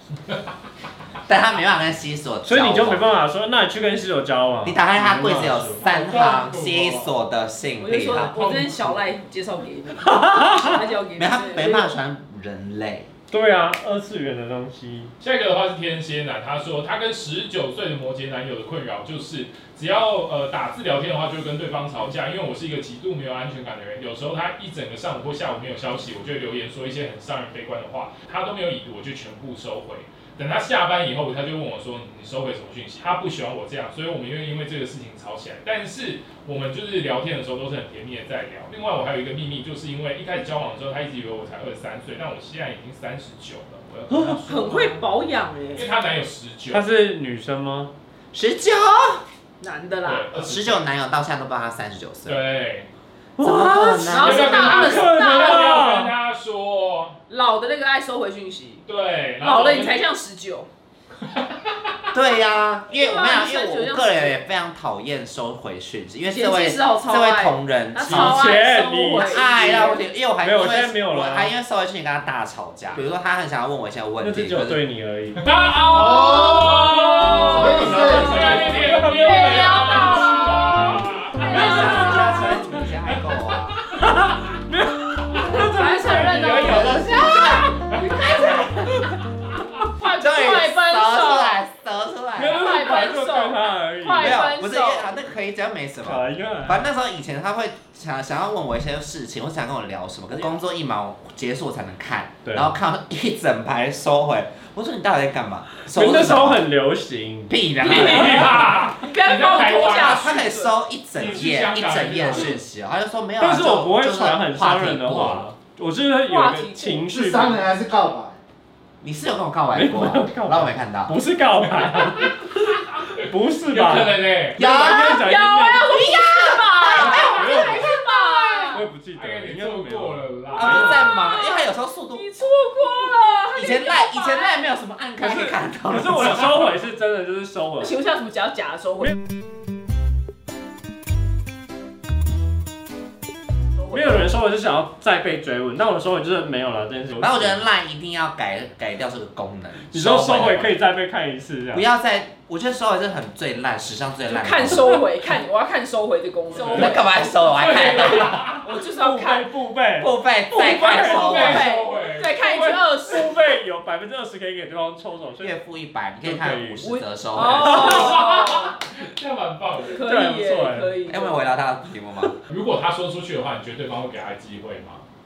但他没办法跟西索，所以你就没办。法说，那嗯你去跟室友交往。你打开他柜子有三行对西索的我信就力说了，我这边小赖介绍给你， 他介绍给你，没有他没办法喜欢人类。对啊，二次元的东西，下一个的话是天蝎男，他说他跟十九岁的摩羯男友的困扰就是，只要呃打字聊天的话，就会跟对方吵架。因为我是一个极度没有安全感的人，有时候他一整个上午或下午没有消息，我就会留言说一些很伤人悲观的话，他都没有已读，我就全部收回。等他下班以后，他就问我说：“你收回什么讯息？”他不喜欢我这样，所以我们又因为这个事情吵起来。但是我们就是聊天的时候都是很甜蜜的在聊。另外，我还有一个秘密，就是因为一开始交往的时候，他一直以为我才二十三岁，但我现在已经三十九了。我要跟他 说很会保养因为哎，她男友十九她，是女生吗？十九，男的对啦，，呃十九男友到现在都不知道他三十九岁，对，怎么可能然后是大二不可能的大他二啊要跟他说，老的那个爱收回讯息，对，然后老了你才像十九，对呀、因为我跟你讲，对因为啊你我是我个人也非常讨厌收回讯息，因为这剪位辑师好这超位爱同仁他超超爱收你回讯息，爱到不行，哎因为我还没有因为现在没有了啊我还因为收回讯息跟他大吵架。比如说他很想要问我一些问那题，是只可有是对你而已。啊哦，什么意思月要到了。没有他才主家爱狗啊，才承认哦的，有的是啊， 快终于 快分折出手，来，折出没有来，快分手就干他而已。快没有，不分是手啊，那可以，只要没什么。哎呀，反正那时候以前他会想想要问我一些事情，我想跟我聊什么，可是工作一忙结束我才能看，对然后看到一整排收回，我说你到底在干嘛？收那什时么候很流行。屁的啦，你不要把我拖下 去，他可以收一整页一整页的讯息哦，他就说没有啊，但是我不会就传很伤人的。就话题过话，我就是有一个情绪，是商人还是告白？你是有跟我告白过啊，没有告白然后我没看到。不是告白，不是有吧可？能嘞，有啊我跟你讲有啊，要说是吧？我也不是吧我？也不记大概得，应你该都错没过有。了我啦。就啊在忙，因为他有时候速度，你错过了，以前赖以前赖没有什么按开可以看到，可是我的收尾是真的，就是收尾。请问一下，什么假假的收回？没有人收尾是想要再被追问，但我的收尾就是没有了这件事。 然后我觉得赖一定要改改掉这个功能，你说收尾可以以再被看一次这样不。要再，我觉得收尾是很最烂，史上最就烂。看，收回，看我要看收回的功能。我干嘛收？我还看 到我就是要付费看，付费付费再看收付尾，费再看一圈二十。付费有百分之二十可以给对方抽走，所以月付一百，你可以看五十折收尾。 哦，这样蛮棒的。可以耶，可以。哎，我有回答他的题目吗？如果他说出去的话，你觉得对方会给他机会吗？